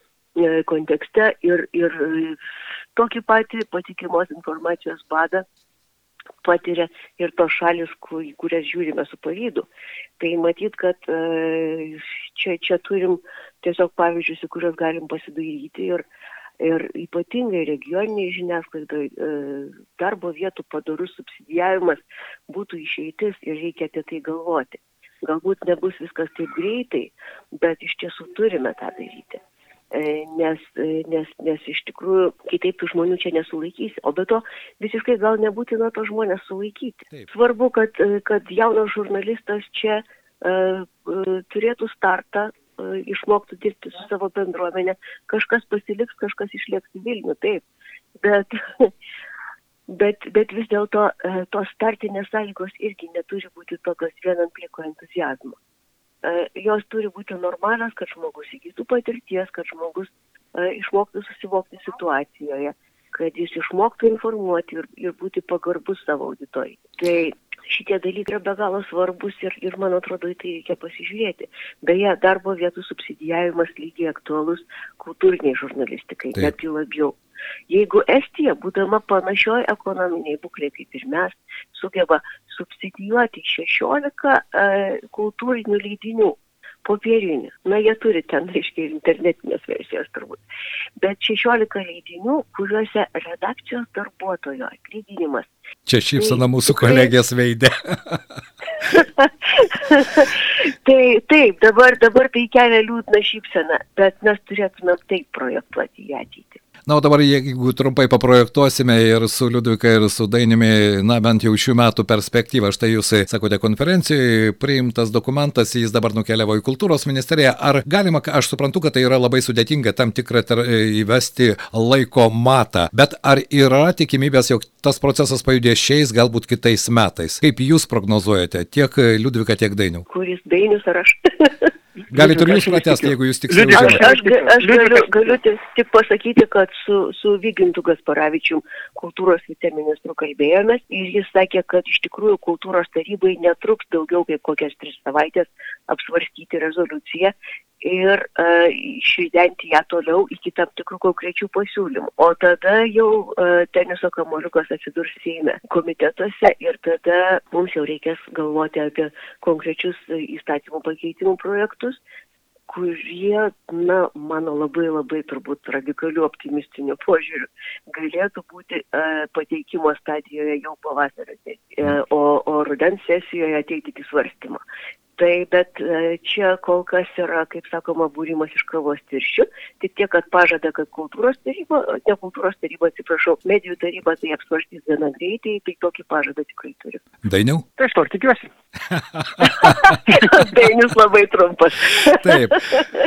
kontekste ir, ir tokį patį patikimos informacijos badą patiria ir tos šalis, kur, kurias žiūrime su pavydu. Tai matyt, kad čia, čia turim tiesiog pavyzdžius, į kuriuos galim pasidaryti ir, ir ypatingai regioniniai žiniasklaidai e, darbo vietų padarus subsidijavimas būtų išeitis ir reikia apie tai galvoti. Galbūt nebus viskas taip greitai, bet iš tiesų turime tą daryti. E, nes, e, nes, nes iš tikrųjų kitaip tų žmonių čia nesulaikysi. O be to visiškai gal nebūtina to žmonės sulaikyti. Taip. Svarbu, kad, kad jaunas žurnalistas čia uh, uh, turėtų startą E, išmoktų dirbti su savo bendruomenė. Kažkas pasiliks, kažkas išlieks į Vilnių, taip. Bet, bet, bet vis dėlto e, tos startinės sąlygos irgi neturi būti tokios vienant pliko entuzijazmo. E, jos turi būti normalios, kad žmogus įgytų patirties, kad žmogus išmoktų susivokti situacijoje, kad jis išmoktų informuoti ir, ir būti pagarbus savo auditorijai. Tai šitie dalykai yra be galo svarbus ir, ir man atrodo, į tai reikia pasižiūrėti. Beje, darbo vietų subsidijavimas lygiai aktualus kultūriniai žurnalistikai, Taip. netgi labiau. Jeigu Estija, būdama panašioj ekonominiai būklė kaip ir mes, sugeba subsidijuoti 16 e, kultūrinių leidinių, popierinių, na jie turi ten, reiškia, internetinės versijos turbūt, bet 16 leidinių, kuriuose redakcijos darbuotojo atlyginimas Čia šypsana tai mūsų kolegės veidė. tai taip, dabar, dabar tai kelia liūdną šypseną, bet mes turėtume taip projektuoti į ateitį. Na, o dabar, jeigu trumpai paprojektuosime ir su Liudvika, ir su Dainimi, na, bent jau šių metų perspektyvą, štai jūs sakote konferencijoje, priimtas dokumentas, jis dabar nukeliavo į kultūros ministeriją. Ar galima, aš suprantu, kad tai yra labai sudėtinga tam tikrą įvesti laiko matą, bet ar yra tikimybės, jog tas procesas pajudės šiais, galbūt kitais metais? Kaip jūs prognozuojate, tiek Liudvika, tiek Dainių? Kuris Dainius ar aš? Galite ir jūs pratesti, jeigu jūs tiksliau žinote. Aš, aš, aš galiu, galiu tik pasakyti, kad su, su Vygintu Gasparavičiu kultūros viceministru kalbėjomės ir jis sakė, kad iš tikrųjų kultūros tarybai netruks daugiau kaip kokias tris savaitės apsvarstyti rezoliuciją ir uh, išridenti ją toliau iki tam tikrų konkrečių pasiūlymų. O tada jau uh, teniso kamoliukas atsidurs Seime komitetuose ir tada mums jau reikės galvoti apie konkrečius įstatymų pakeitimų projektus kurie, na, mano labai labai turbūt radikalių optimistinių požiūrių, galėtų būti e, pateikimo stadijoje jau pavasario sesijoje, o, o rudens sesijoje ateiti iki svarstymo. Tai bet e, čia kol kas yra, kaip sakoma, būrimas iš kavos tirščių, tik tiek, kad pažada, kad kultūros taryba, ne kultūros taryba, atsiprašau, medijų taryba tai apsvarstys gana greitai, tai tokį pažadą tikrai turiu. Dainiau? Tai aš to ir tikiuosi. Dainis labai trumpas. Taip.